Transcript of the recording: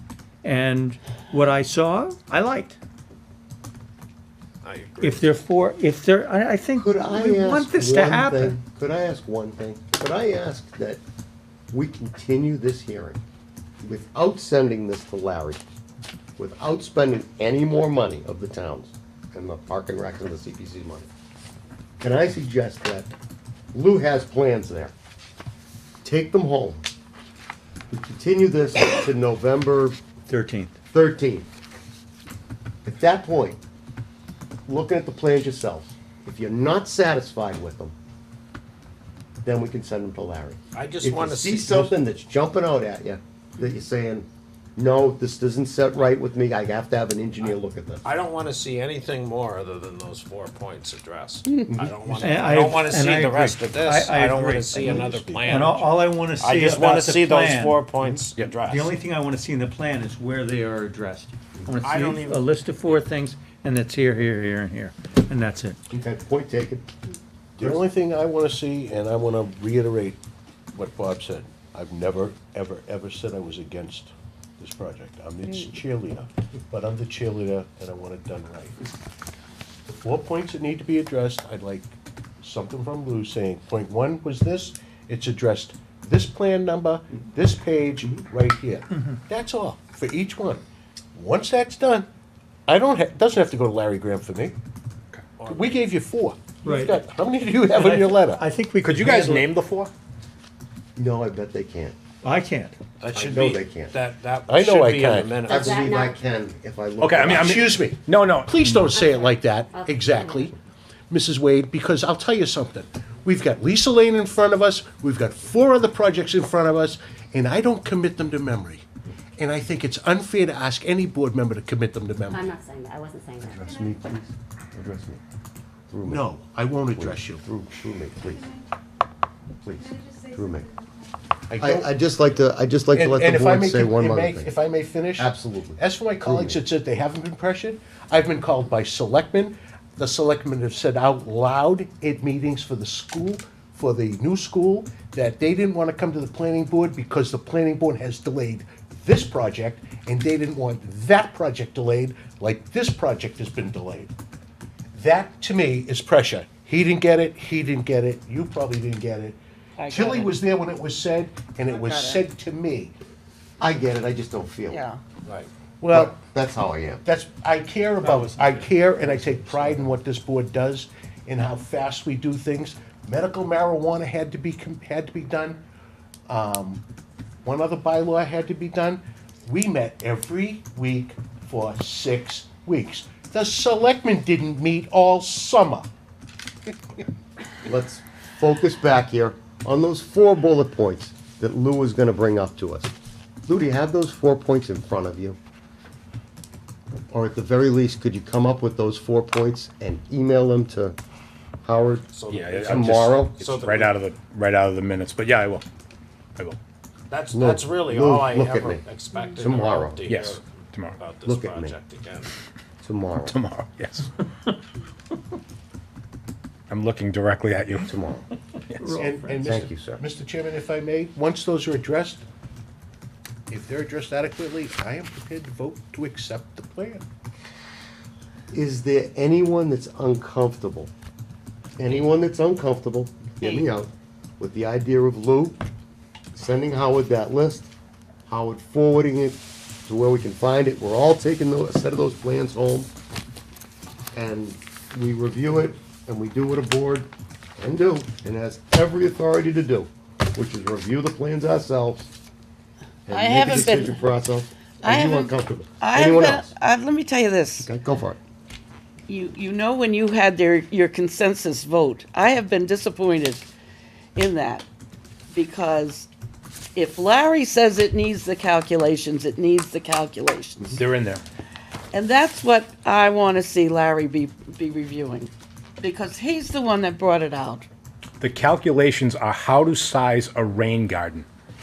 And what I saw, I liked. I agree. If they're for, if they're, I, I think we Could I ask want this to one happen. thing? Could I ask one thing? Could I ask that we continue this hearing without sending this to Larry, without spending any more money of the towns and the park and rec and the CPC money? Can I suggest that Lou has plans there? Take them home. We continue this to November Thirteenth. 13. At that point, looking at the plans yourself, if you're not satisfied with them, then we can send them to Larry. I just If you wanna see- See something that's jumping out at you, that you're saying, no, this doesn't set right with me, I have to have an engineer look at this. I don't want to see anything more other than those four points addressed. I don't want Mm-hmm. And to, I- I don't want to and I see the agree. rest of this. I- I I don't want agree. to see another plan. And all, all I want to see I just want to about the see those plan- four points addressed. The only thing I want to see in the plan is where they are addressed. I want I to don't see even- a list of four things, and that's here, here, here, and here, and that's it. Okay, point taken. The only thing I wanna see, and I wanna reiterate what Bob said, I've never, ever, ever said I was against this project. I'm its cheerleader, but I'm the cheerleader and I want it done right. The four points that need to be addressed, I'd like something from Lou saying, point one was this, it's addressed this plan number, this page, right here. That's all, for each one. Once that's done, I don't, ha- doesn't have to go to Larry Graham for me. We gave you four. You've Right. got- How many do you have in your letter? I think we could. Could you guys handle it. name the four? No, I bet they can't. I can't. That should know be, they can't. that, that I know should I be in the can't. I minutes. that believe I not- can if I look. Okay, I mean, I'm. Excuse me. No, no. Please don't say it like that, Okay. exactly, Mrs. Wade, because I'll tell you something. We've got Lisa Lane in front of us, we've got four other projects in front of us, and I don't commit them to memory. And I think it's unfair to ask any board member to commit them to I'm memory. not saying that, I wasn't saying that. Address me, please. Address me. Through me. No, I won't address you. Through, through me, please. Please, through me. I don't- I, I'd just like to, I'd just like to And, let and the if I board may, say one if other may- thing. if I may finish? Absolutely. As for my colleagues me. that said they haven't been pressured, I've been called by selectmen. The selectmen have said out loud at meetings for the school, for the new school, that they didn't want to come to the planning board because the planning board has delayed this project and they didn't want that project delayed, like this project has been delayed. That, to me, is pressure. He didn't get it, he didn't get it, you probably didn't get it. I got Tilly it. was there when it was said, and it was got it. said to me. I get it, I just don't feel it. Yeah. Right. Well, That's how I am. that's, I care about, I care and I take pride in what this board does and how fast we do things. Medical marijuana had to be, com- had to be done. Um, One other bylaw had to be done. We met every week for six weeks. The selectmen didn't meet all summer. Let's focus back here on those four bullet points that Lou was gonna bring up to us. Lou, do you have those four points in front of you? Or at the very least, could you come up with those four points and email them to Howard? So Yeah, I'm just- Tomorrow? It's So the- right out of the, right out of the minutes, but yeah, I will. I will. That's, Look- that's really Lou, all I look at ever me. expected. Tomorrow. to Yes, hear tomorrow. About this Look at me. project again. Tomorrow, Tomorrow, yes. I'm looking directly at you. tomorrow. And, and Thank Mr. you, sir. Mr. Chairman, if I may, once those are addressed, if they're addressed adequately, I am prepared to vote to accept the plan. Is there anyone that's uncomfortable? Anyone that's uncomfortable, hear me out, with the idea of Lou sending Howard that list, Howard forwarding it to where we can find it, we're all taking tho- a set of those plans home, and we review it, and we do what a board can do, and has every authority to do, which is review the plans ourselves. and I make a haven't been- decision for ourselves. I Are you haven't- uncomfortable? I Anyone haven't- else? Uh, let me tell you this. Okay, go for it. You, you know when you had their, your consensus vote, I have been disappointed in that. Because if Larry says it needs the calculations, it needs the calculations. They're in there. And that's what I want to see Larry be, be reviewing. Because he's the one that brought it out. The calculations are how to size a rain garden.